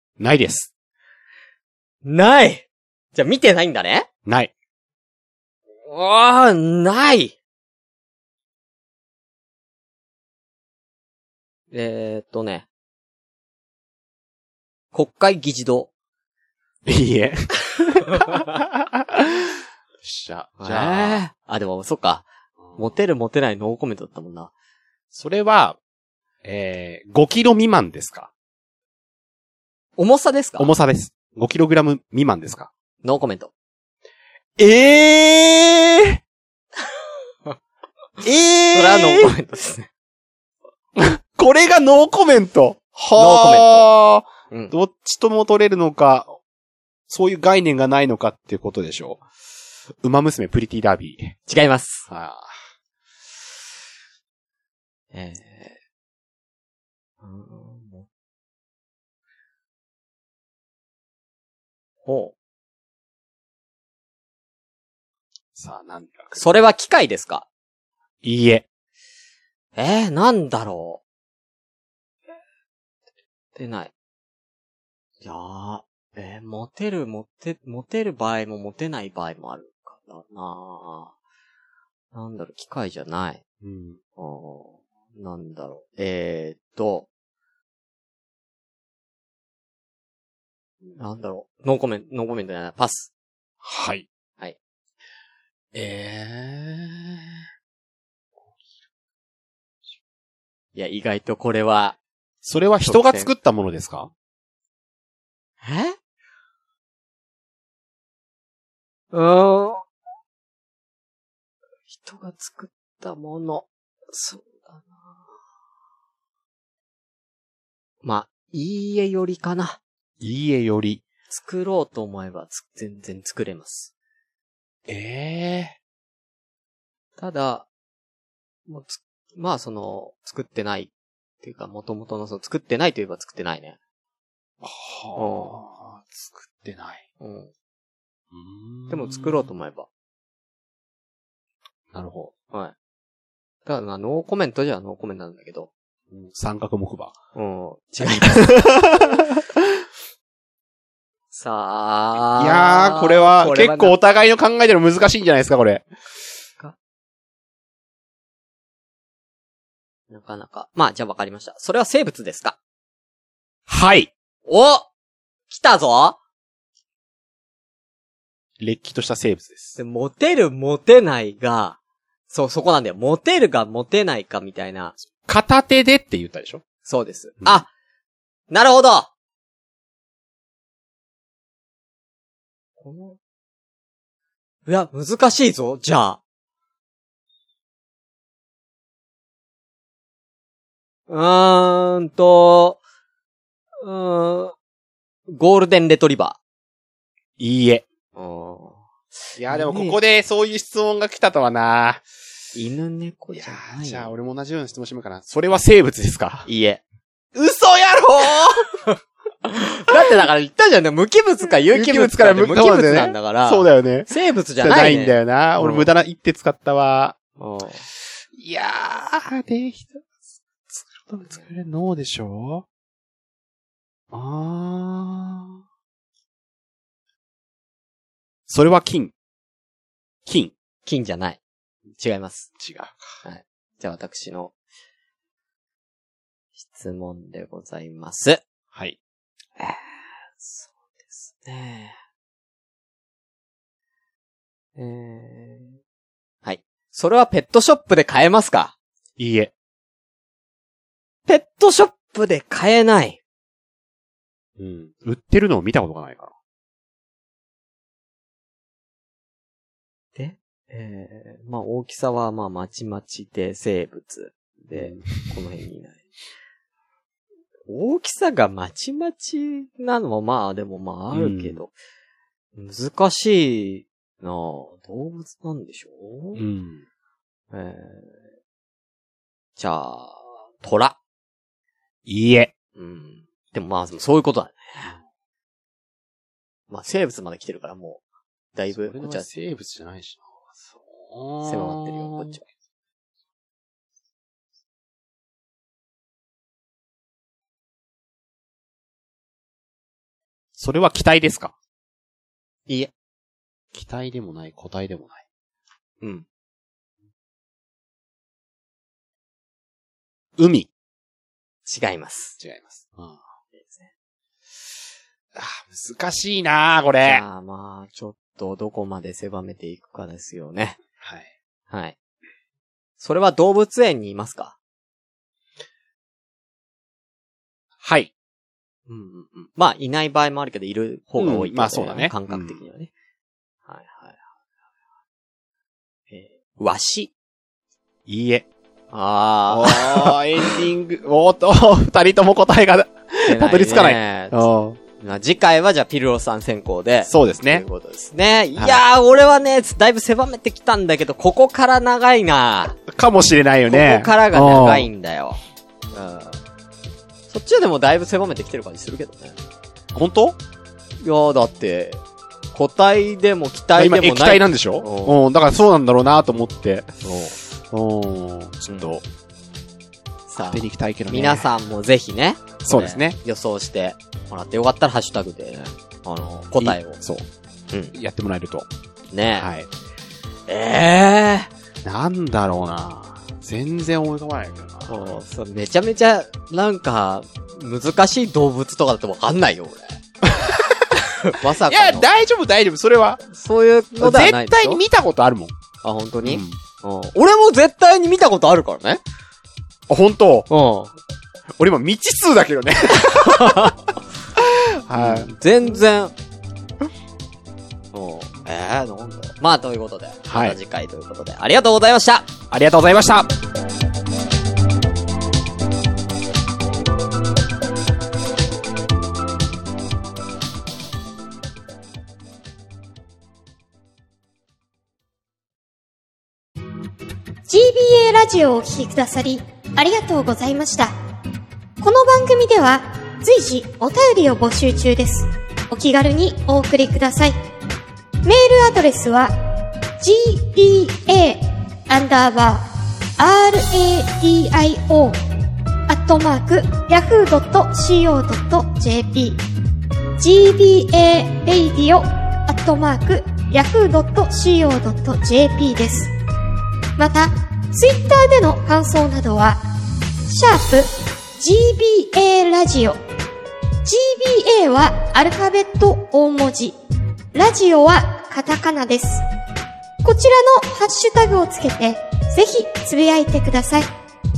ないです。ないじゃあ見てないんだねない。 ああ、ないえー、っとね。国会議事堂。いいえ。よっしゃ。じゃあ、あ。あ、でも、そっか。モテるモテないノーコメントだったもんな。それは、えー、5キロ未満ですか重さですか重さです。5キログラム未満ですかノーコメント。ええ ー、えそれはノーコえー、メントですね。これがノーコメントはあうん。どっちとも取れるのか、そういう概念がないのかっていうことでしょう。馬娘プリティダービー。違います。はあ、えー、うんほう。さあ、なんだ。それは機械ですかいいえ。えー、なんだろう。出ない。いやー、えー、モテる、モテ、モテる場合もモテない場合もあるからななんだろう、機械じゃない。うん。あーなんだろう。えー、っと。なんだろう。ノーコメント、ノーコメントじゃない。パス。はい。はい。えー。いや、意外とこれは。それは人が作ったものですかえうーん。人が作ったもの。そうだなまあ、いいえよりかな。いいえより。作ろうと思えばつ全然作れます。ええただ、もうつまあその、作ってない。っていうか、元々のその、作ってないといえば作ってないね。はあ、作ってない。うん。うーんでも作ろうと。思えば。なるほはい。だからまあ、ノーコメントじゃノーコメントなんだけど。ど。うん三角木馬。うん。違う。さあ。いやー、これは結構お互いの考えてるの難しいんじゃないですか、これ。な。なかなか。まあ、じゃあわかりました。それは生物ですかはいお来たぞれっきとした生物ですで。モテる、モテないが、そう、そこなんだよ。モテるか、モテないか、みたいな。片手でって言ったでしょそうです。うんあなるほどこの、いや、難しいぞ、じゃあ。うーんと、うーん、ゴールデンレトリバいいえ。ー。いや、でもここでそういう質問が来たとはな。犬猫いじやゃないーよ。じゃあ俺も同じような質問してもいいかな。それは生物ですかいいえ。嘘やろ だってだから言ったじゃんね。無機物か有機物かって有機無物機から無物なんだから。そうだよね。生物じゃない、ね。んだよな。俺うん無駄な言って使ったわ。うん。いやー、できた。作ること作れる脳でしょあー。それは金。金。金じゃない。違います。違う。じゃあ私の質問でございます。はい。そうですね。えー、はい。それはペットショップで買えますかいいえ。ペットショップで買えない。うん。売ってるのを見たことがないかえー、まあ大きさはまあまちまちで生物ら。で、この辺にいない。大きさがまちまちなのはまあでもまああるけど、難しいなあ動物なんでしょう、うん。えー、じゃあ、虎。いいえ。うん。でもまあそういうことだね。まあ生物まで来てるからもう、だいぶ、こっちは生物じゃないしな。そう狭まってるよ、こっちは。それは機体ですかいいえ。機体でもない、個体でもない。うん。海。違います。違います。うん。あー難しいなーこじれ。ゃあまあ、ちょっとどこまで狭めていくかですよね。はい。はい。それは動物園にいますかはい。うんうんうん。まあ、いない場合もあるけど、いる方が多い、うんまあそうだね感覚的にはね。はいはいはい。えー、わし。いいえ。ああー、エンディング、おーっと、二人とも答えが、あ、たどり着かないないね。そまあ次回はじゃあ、ピルロさん先行で。うですといねう。ことですね。いやー、俺はね、だいぶ狭めてきたんだけど、ここから長いなかもしれないよね。ここからが長いうんんだよ。うん。そっちはでもだいぶ狭めてきてる感じするけどね。本当いやーだって、個体でも機体でも今、ない。液体なんでしうょうん、だからそうなんだろうなと思って。そううん、ちょっと、さ手あ、に行きたいけどね。皆さんもぜひね、ん。そうですねこ。れ。予想してもらってよかったらハッシュタグで、あの、答えをい。そう。うん。やってもらえると。ねはい。えなんだろうな全然思い浮かばないけどな。えー。そう、そう、めちゃめちゃ、なんか、難しい動物とかだとわかんないよ、 俺。まさいかや、の。大丈夫、大丈夫。それは。そういうの絶ではないで対しょに見たことあるもん。あ、本当に、ううんん俺も絶対に見たことあるからね。あ本当うん。俺今未知数だけど ね。は全然。もう、えー、なんだろうまあ、ということで、はいまた次回ということで、ありがとうございましたい。ありがとうございました。 GBA ラジオをお聴きくださり、ありがとうございました。この番組では、随時お便りを募集中です。お気軽にお送りください。メールアドレスは、gba, アンダーバー、radio, アットマーク、yahoo.co.jp gba-radio-yahoo.co.jp です。また、ツイッターでの感想などは、シャープ gba ラジオ。gba はアルファベット大文字。ラジオはカタカナです。こちらのハッシュタグをつけて、ぜひつぶやいてください。で